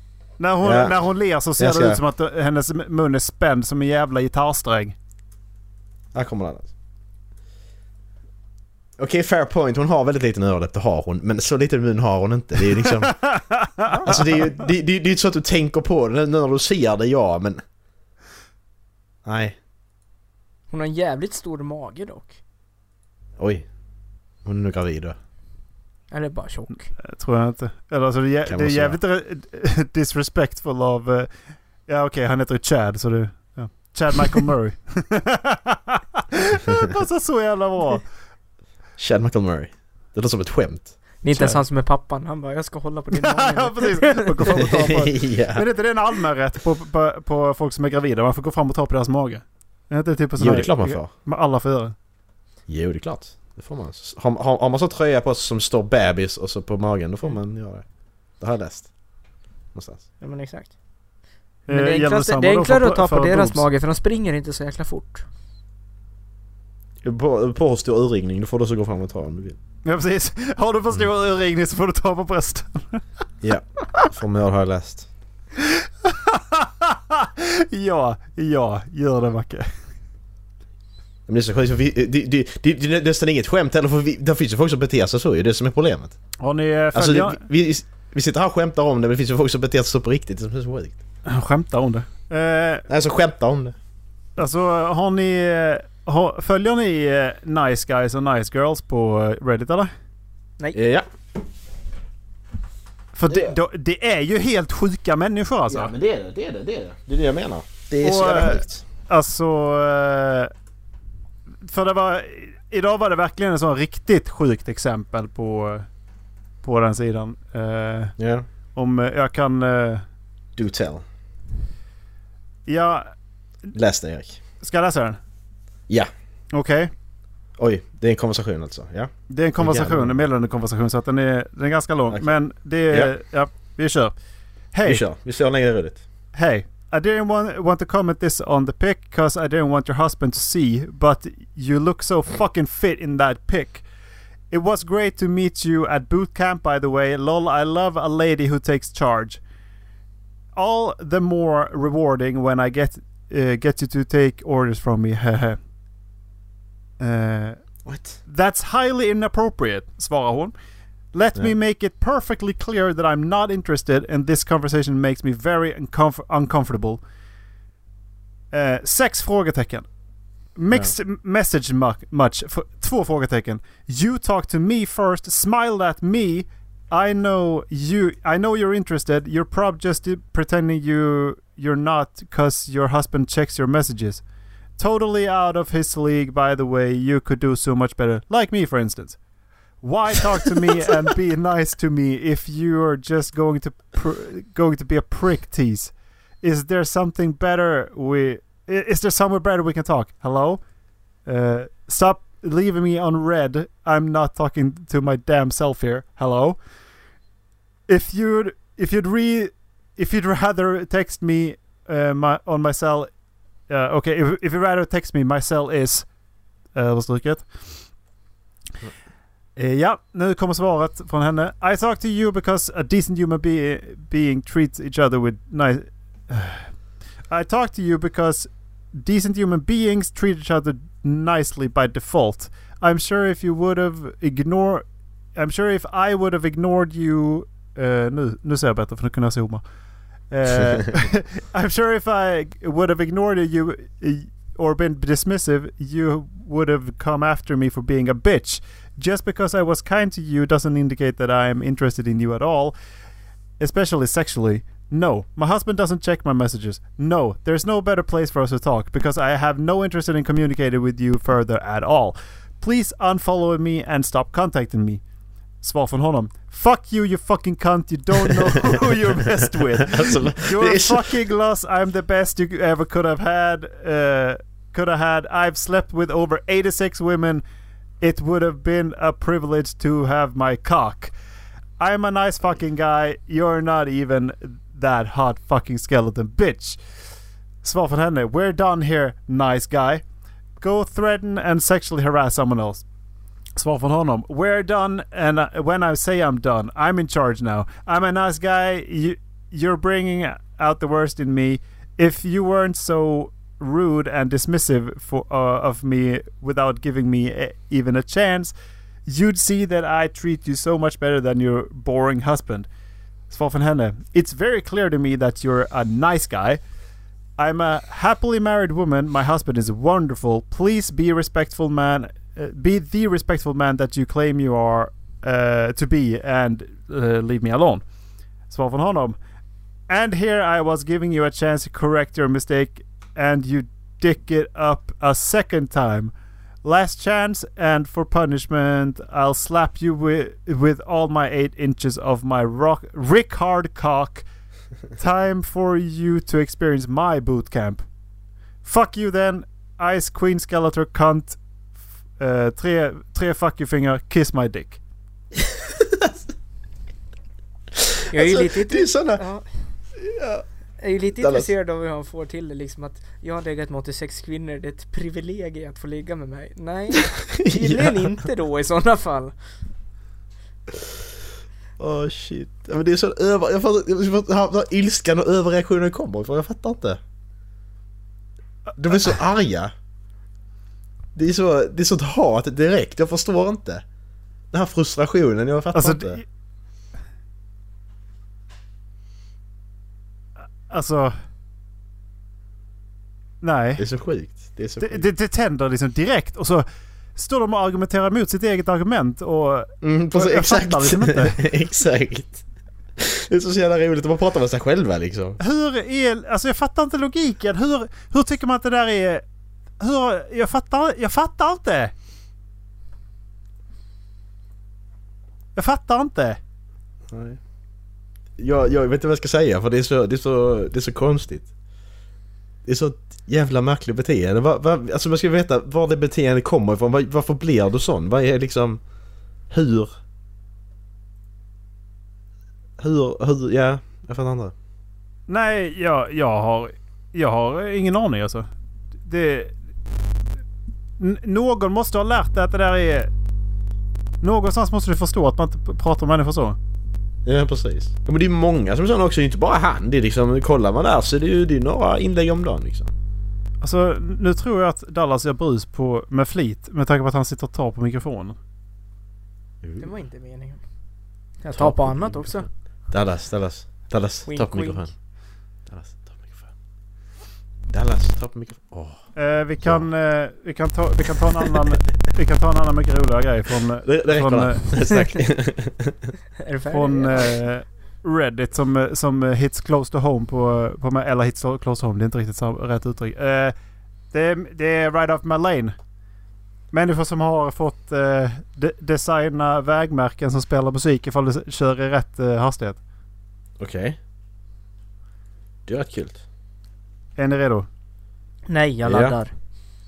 När hon, Ja. när hon ler så ser Jag det ska- ut som att hennes mun är spänd som en jävla gitarrsträng. Här kommer den. Okej, fair point. Hon har väldigt liten överläpp, det har hon. Men så liten mun har hon inte. Det är ju liksom... alltså det är ju det, det, det är så att du tänker på det. Nu när du ser det, ja, men... Nej. Hon har en jävligt stor mage dock. Oj. Hon är nog gravid då. Eller bara tjock. Tror jag inte. Eller alltså det, är det är jävligt re- disrespectful av... eh, ja okej, han heter ju Chad så det... Ja. Chad Michael Murray. det passar så jävla bra. Chad Michael Murray. Det låter som ett skämt. Det är inte ens han som är pappan. Han bara, jag ska hålla på din ja mage. precis. Man går fram och tar på. ja. Men är inte det en allmän rätt på, på, på folk som är gravida? Man får gå fram och ta på deras mage. Är inte det typ en sån Jo, det är klart man får. Men alla får göra. Jo, det är klart. Det får man. Har, har, har man så tröja på sig som står bebis och så på magen, då får man göra det. Det har jag läst. Någonstans. Ja men exakt. Eh, Men det är samma det är enklare att ta på deras boobs? mage för de springer inte så jäkla fort. På, på stor urringning, då får du så gå fram och ta om du vill. Ja precis. Har du för stor urringning så får du ta på brösten. Ja, göra har jag läst. ja, ja, gör det Macke. Men det är så sjukt, vi, det, det, det, det är nästan inget skämt heller för vi, det finns ju folk som beter sig så det är det som är problemet. Har ni eh, Alltså det, vi, vi sitter här och skämtar om det men det finns ju folk som beter sig så på riktigt, det är så sjukt. Skämtar om det. Eh, Alltså skämtar om det. alltså har ni... följer ni eh, Nice Guys och Nice Girls på eh, Reddit eller? Eh, Ja. För Det- det, då, det är ju helt sjuka människor alltså. Ja men det är det, det är det, det är det. Det är det jag menar. Det är Och, så jävla sjukt. Alltså... För det var... Idag var det verkligen en sån riktigt sjukt exempel på... På den sidan. Ja. om eh, jag kan... Do tell. ja, Läs det Erik. ska jag läsa den? Ja. Okej. Oj, det är en konversation alltså. Ja. Det är en konversation, en meddelande konversation så att den är, den är ganska lång. Okej. Men det är... Ja. vi kör. Vi Hej! kör. Vi hur länge det är roligt. Hey, I didn't want, want to comment this on the pic because I didn't want your husband to see, but you look so fucking fit in that pic. It was great to meet you at boot camp, by the way. Lol, I love a lady who takes charge. All the more rewarding when I get uh, get you to take orders from me. Hehe. uh, What? That's highly inappropriate, svarar hon. Let me make it perfectly clear that I'm not interested and this conversation makes me very uncomf- uncomfortable. Eh, sex frågetecken. Mixed message mu- much. F- två frågetecken. You talk to me first, smiled at me. I know you. I know you're interested. You're probably just pretending you you're not, cause your husband checks your messages. Totally out of his league, by the way. You could do so much better, like me, for instance. Why talk to me and be nice to me if you are just going to pr- going to be a prick tease? Is there something better we? Is there somewhere better we can talk? Hello, uh, stop leaving me on red. I'm not talking to my damn self here. Hello. If you'd if you'd re if you'd rather text me uh, my on my cell. Uh, okay, if if you'd rather text me, my cell is. Uh, vad struket? Eh, ja, nu kommer svaret från henne. I talk to you because a decent human be being treats each other with nice... I talk to you because decent human beings treat each other nicely by default. I'm sure if you would have ignored... I'm sure if I would have ignored you... eh, nu, nu säger jag bättre för nu kunde jag zooma. Eh, I'm sure if I would have ignored you or been dismissive, you would have come after me for being a bitch. Just because I was kind to you doesn't indicate that I am interested in you at all, especially sexually. No, my husband doesn't check my messages. No, there's no better place for us to talk because I have no interest in communicating with you further at all. Please unfollow me and stop contacting me. Svar från honom. Fuck you you fucking cunt, you don't know who you're messed with. Alltså, You're så- fucking lost. I'm the best you ever could have had. Uh, could have had. I've slept with over 86 women. It would have been a privilege to have my cock. I'm a nice fucking guy. You're not even that hot fucking skeleton bitch. Svar från henne. We're done here, nice guy. Go threaten and sexually harass someone else. Svar från honom. We're done and when I say I'm done, I'm in charge now. I'm a nice guy. You, you're bringing out the worst in me. If you weren't so rude and dismissive for uh, of me without giving me a, even a chance, you'd see that I treat you so much better than your boring husband. Svar från henne. It's very clear to me that you're a nice guy. I'm a happily married woman. My husband is wonderful. Please be a respectful man. Uh, be the respectful man that you claim you are uh, to be and uh, leave me alone. Svar från honom. And here I was giving you a chance to correct your mistake and you dick it up a second time. Last chance and for punishment I'll slap you with with all my eight inches of my rock Rick hard cock. Time for you to experience my boot camp. Fuck you then, Ice Queen Skeletor cunt. Eh, tre, tre fuck you finger, kiss my dick. Jag är ju Alltså, lite, det är såna... ja, Ja. jag är ju lite Dallas. intresserad av hur han får till det liksom att jag har legat med 86 kvinnor, det är ett privilegium att få ligga med mig. Nej, tydligen inte då i sådana fall. Åh shit. Ja, men det är så över... Jag fattar var ilskan och överreaktionen kommer ifrån. Jag fattar inte. De är så arga. Det är så... Det är sånt hat direkt. Jag förstår inte. Den här frustrationen, jag fattar Alltså, inte. det, alltså... Nej. Det är så sjukt. Det är så Det, sjukt. det, det tänder liksom direkt och så står de och argumenterar mot sitt eget argument och... Mm, precis, jag exakt. liksom inte. exakt. Det är så jävla roligt att man pratar med sig själva liksom. Hur är... Alltså jag fattar inte logiken. Hur, hur tycker man att det där är... Hur... Jag fattar, jag fattar inte. Jag fattar inte. Nej. Jag, jag vet inte vad jag ska säga för det är så, det är så, det är så konstigt. Det är så jävla märkligt beteende. Va, va, alltså man ska veta var det beteendet kommer ifrån. Va, varför blir du sån? Vad är liksom... Hur? Hur, hur, ja, jag fattar inte. Nej, jag, jag har... Jag har ingen aning alltså. Det... N- någon måste ha lärt dig att det där är... Någonstans måste du förstå att man inte pratar med människor så. Ja precis. Ja, men det är många som är såna också, det är inte bara han. Det är liksom, kollar man där så är det ju det är några inlägg om dagen liksom. Alltså nu tror jag att Dallas gör brus på med flit med tanke på att han sitter och tar på mikrofonen. Det var inte meningen. Jag tar på annat också. Dallas, Dallas, Dallas, ta på wink. mikrofon. Dallas, ta på mikrofon. Dallas, ta på mikrofon. Åh. Eh, vi, kan, eh, vi, kan ta, vi kan ta en annan... vi kan ta en annan mycket roligare grej från... eh, Det, det Från? Från eh, Reddit som, eh, som eh, hits close to home på, på mig. Eller hits close to home, det är inte riktigt sam- rätt uttryck. Eh, det, är- det är right off my lane. Människor som har fått eh, de, designa vägmärken som spelar musik ifall du kör i rätt eh, hastighet. Okej. Det är rätt kul. Är ni redo? Nej, jag Ja. laddar.